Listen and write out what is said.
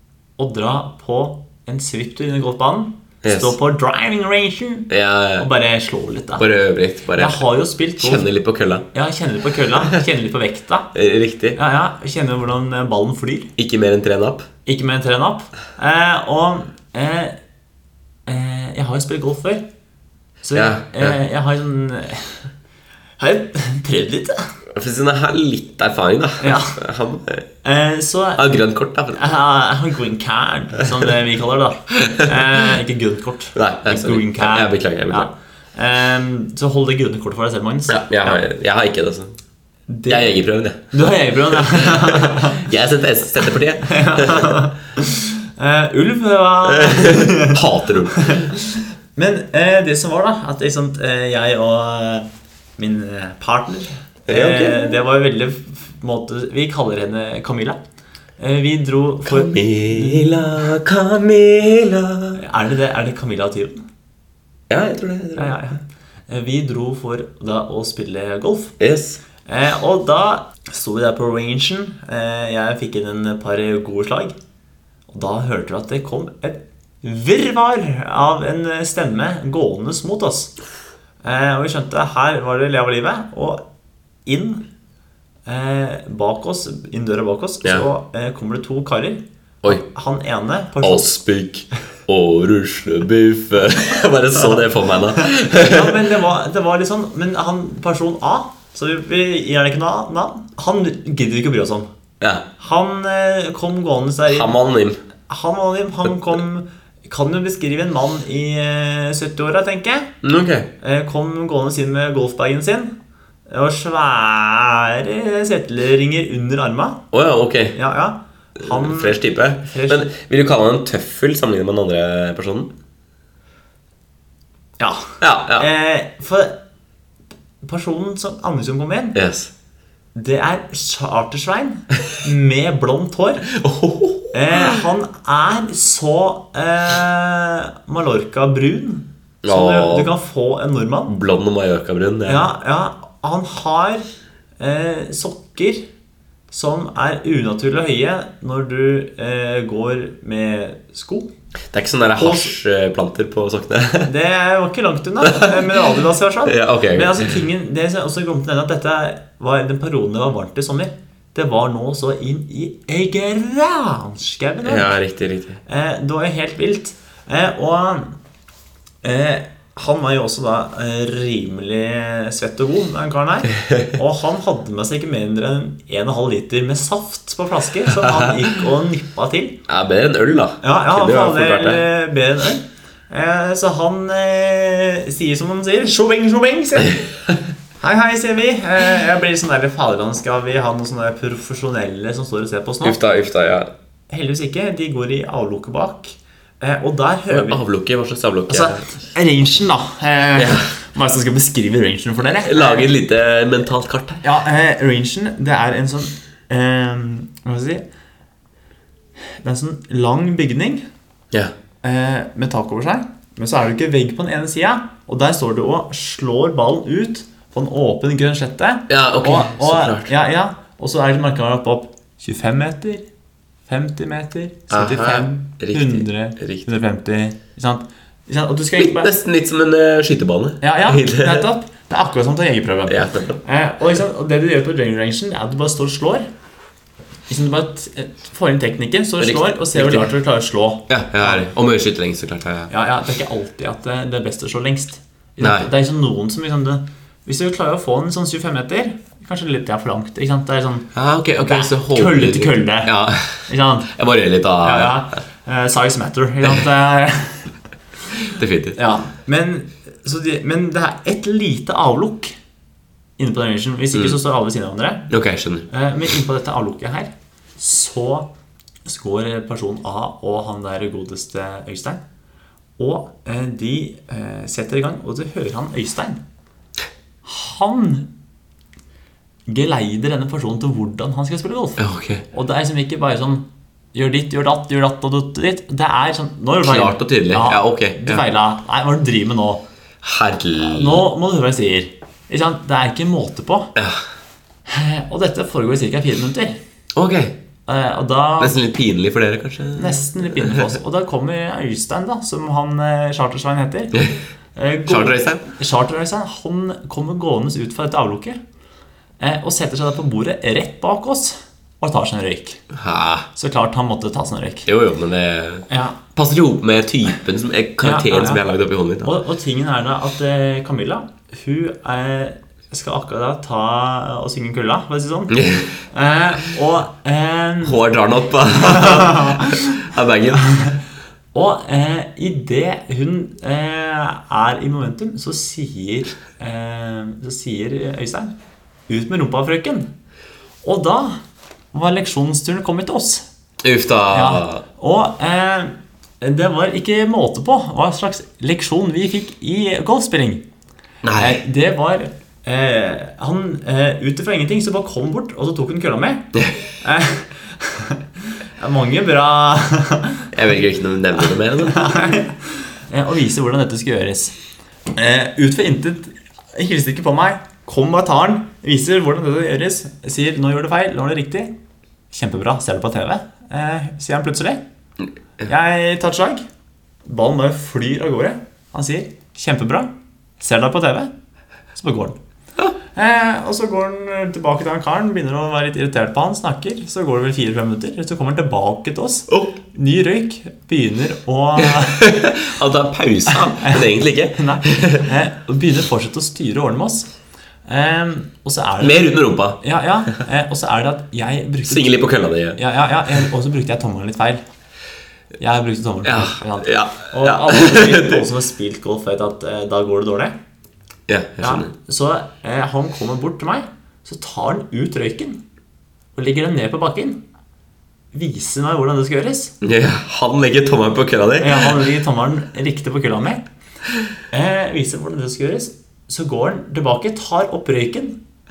å dra på en svipptur inn i golfbanen, Yes. stå på driving rangen Ja, ja. og bare slå litt, da. Bare øve litt. Bare Jeg har jo spilt golf. kjenne litt på kølla. Ja, jeg kjenner litt på kølla, kjenner litt på vekta. Eh, Riktig. Ja, ja, jeg kjenner hvordan eh, ballen flyr. Ikke mer enn tre napp. Ikke med en trenapp. Eh, og eh, eh, jeg har jo spilt golf før. Så jeg, Ja, ja. Eh, jeg har sånn eh, Har jeg prøvd litt? da. For siden jeg har litt erfaring, da. Ja. Han eh, Eh, så jeg har grønt kort, da. har green card, som det vi kaller det. da eh, Ikke grønt kort. Nei, jeg, sorry. green card. jeg beklager. jeg beklager. Ja. Eh, så hold det grønne kortet for deg selv, Magnus. Ja, jeg, har, jeg har ikke det. altså. Det- Jeg er jegerprøven, jeg. Du har jegerprøven, ja. Jeg er sett- Senterpartiet. Eh, ulv hva- Hater ulv. Men eh, det som var, da, at ikke sant, eh, jeg og eh, min eh, partner Ja, ok. eh, Det var jo veldig f- måte Vi kaller henne Camilla. Eh, vi dro for Camilla, Camilla Er det det? Er det Camilla og Tyven? Ja, jeg tror det. Jeg tror det. Ja, ja, ja. Eh, Vi dro for da å spille golf. Yes. Eh, og da sto vi der på rangen. Eh, jeg fikk inn en par gode slag. Og da hørte vi at det kom et virvar av en stemme gående mot oss. Eh, og vi skjønte her var det leve livet. Og inn eh, bak oss, inn døra bak oss, Ja. så eh, kommer det to karer. Oi. Han ene person, Aspik og ruslebiff Jeg bare så det for meg da. ja, men, det var, det var litt sånn, men han person A, så vi, vi gir han ikke noe navn, han gidder vi ikke å bry oss om. Ja. Han eh, kom gående der inn. Han var anonym. Han, anonym, han kom Kan jo beskrive en mann i eh, 70-åra, tenker jeg. Mm, Ok. Eh, Kom gående inn med golfbagen sin. Og svære settelringer under arma. Å ja, ok. Ja, ja. Han Mm. Fresh type. Fresh. Men vil du kalle han en tøffel sammenlignet med den andre personen? Ja. Ja. ja. Eh, for personen som andre som kom inn, Yes. det er Chartersvein med blondt hår. Ohoho. Eh, han er så eh, Mallorca-brun som Ja. du, du kan få en nordmann. Blond og mallorcabrun. Ja. Ja, ja. Han har eh, sokker som er unaturlig høye når du eh, går med sko. Det er ikke sånne der hasjplanter på sokkene? Det var ikke langt unna. eh, Med Adidas, i hvert fall. Ja, ok, ok. Men altså, tingen, det som jeg også glemte å nevne, at dette var den perioden det var varmt i sommer. Det var nå så inn i Egeranskauen. ja, riktig. riktig Eh, det var jo helt vilt. Eh, og eh, han var jo også da eh, rimelig svett og god, den karen her. Og han hadde med seg ikke mindre enn 1,5 liter med saft på flasker, som han gikk og nippa til. Ja, Bedre enn øl, da. Ja, ja han Kunne jo var fort vært vel det. eh, bedre enn øl. Eh, så han eh, sier som han sier. Sjobeng, sjobeng, sier han. Hei, hei, sier vi. Eh, jeg blir sånn der Fader, han skal vi ha noen sånne profesjonelle som står og ser på oss nå? Uff da, uff da. ja Heldigvis ikke. De går i avlukket bak. Eh, og der hører vi Avlukke? Hva slags avlukke? Altså, rangen, da. Eh, Hva er det som skal beskrive rangen for dere? Lage et lite mentalt kart her. Ja, eh, rangen, det er en sånn eh, Hva skal jeg si Det er en sånn lang bygning Ja. eh, med tak over seg. Men så er det jo ikke vegg på den ene sida, og der står du og slår ballen ut på en åpen grønn slette. Ja, ok, og, og, så klart. Ja, ja. og så er det merka opp, opp 25 meter, 50 meter, 75, Aha, riktig, 100, riktig. 150 ikke sant? Ikke sant? Og du skal Litt, ikke bare nesten litt som en eh, skytebane. Ja, ja, Egentlig. nettopp. Det er akkurat som å ta jegerprøven. Ja, nettopp. Eh, og, ikke sant? og det du gjør på driving rangen, er at du bare står og slår. Ikke sant? Du bare t- eh, får inn teknikken, står og Riktig, slår, og ser hvor riktig. langt du klarer å slå. Ja, ja, ja. Og med skytelengde, så klart. Ja, ja. Ja, ja, Det er ikke alltid at eh, det- det er best å slå lengst. Ikke sant? Nei. Det er ikke sånn noen som liksom det, Hvis du klarer å få en sånn 25 meter, Kanskje litt det er for langt. Ikke sant? Det er sånn Ja, ok, ok, Det er så holder kølle du- til kølle. Ja, ikke sant? Jeg bare gjør litt av Ja, ja. Eh, size matter. Ikke sant? Det er- Definitivt. Ja, men, så de, men det er et lite avlukk inne på den rangen. Hvis ikke så står alle ved siden av hverandre. Ok, jeg skjønner. Eh, Men innpå dette avlukket her så skår person A og han der godeste Øystein. Og eh, de eh, setter i gang, og du hører han Øystein. Han geleider denne personen til hvordan han skal spille golf. Ja, ok. Og det er liksom ikke bare sånn Gjør ditt, gjør datt, gjør datt og dutt og ditt. Det er sånn nå gjør du feil. Klart og tydelig. Ja, ok, Du ja. feila. Nei, hva er det du driver med nå? Herlig. Nå må du høre hva jeg sier. Ikke sant? Det er ikke måte på. Ja. Eh, Og dette foregår i ca. fire minutter. Ok. Eh, Og da Nesten litt pinlig for dere, kanskje? Nesten litt pinlig for oss. Og da kommer Øystein, da, som han eh, Charter-Svein heter. Eh, gå- Charter-Øystein? Charter-Øystein. Han kommer gående ut fra dette avlukket eh, og setter seg da på bordet rett bak oss og tar seg en røyk. Hæ? Så klart han måtte ta seg en røyk. Jo, jo, men det Ja, passer jo opp med typen, som er karakteren Ja, ja, ja. som jeg har lagd opp i hånden min. da. Og, og tingen er da at eh, Camilla Hun eh, skal akkurat da ta og synge kølla, for å si det sånn. Eh, og eh, Hår drar den opp av av bagen. og eh, idet hun eh, er i momentum, så sier, eh, så sier Øystein Ut med rumpa, frøken! Og da var leksjonsturen kommet til oss. Uff da. Ja. Og eh, det var ikke måte på hva slags leksjon vi fikk i golfspilling. Nei. Eh, Det var eh, Han eh, ut ifra ingenting så bare kom han bort, og så tok han kølla med. Eh, det er mange bra Jeg velger ikke å nevne det mer. Da. eh, Å vise hvordan dette skulle gjøres. Eh, ut fra intet hilste ikke på meg. Kom bare tar den. Viser hvordan dette gjøres. Sier 'nå gjør du feil', 'nå er det riktig'. Kjempebra. Ser du på TV? Eh, sier han plutselig. Jeg tar et slag. Ballen bare flyr av gårde. Han sier 'kjempebra'. Ser deg på TV. Så bare går han. Eh, og så går han eh, tilbake til han karen, begynner å være litt irritert på han, snakker. Så går det vel fire-fem minutter, så kommer han tilbake til oss. Oh. Ny røyk. Begynner å Han tar pause, da, men egentlig ikke. Nei. Eh, og begynner fortsatt å styre årene med oss. Eh, og så er det Mer under rumpa. Ja, ja. Eh, og så er det at jeg brukte Svinge litt på kølla di. Ja. Ja, ja, ja. jeg- Og så brukte jeg tommelen litt feil. Jeg brukte tommelen Ja. feil. ikke sant? ja. Og alle som har spilt- alle som har spilt golf, vet at eh, da går det dårlig. ja jeg Ja, skjønner. så eh, han kommer bort til meg, så tar han ut røyken og legger den ned på bakken. Viser meg hvordan det skal gjøres. Ja, han legger tommelen på kølla di. Ja, han gir tommelen riktig på kølla mi. Eh, viser hvordan det skal gjøres. Så går han tilbake, tar opp røyken,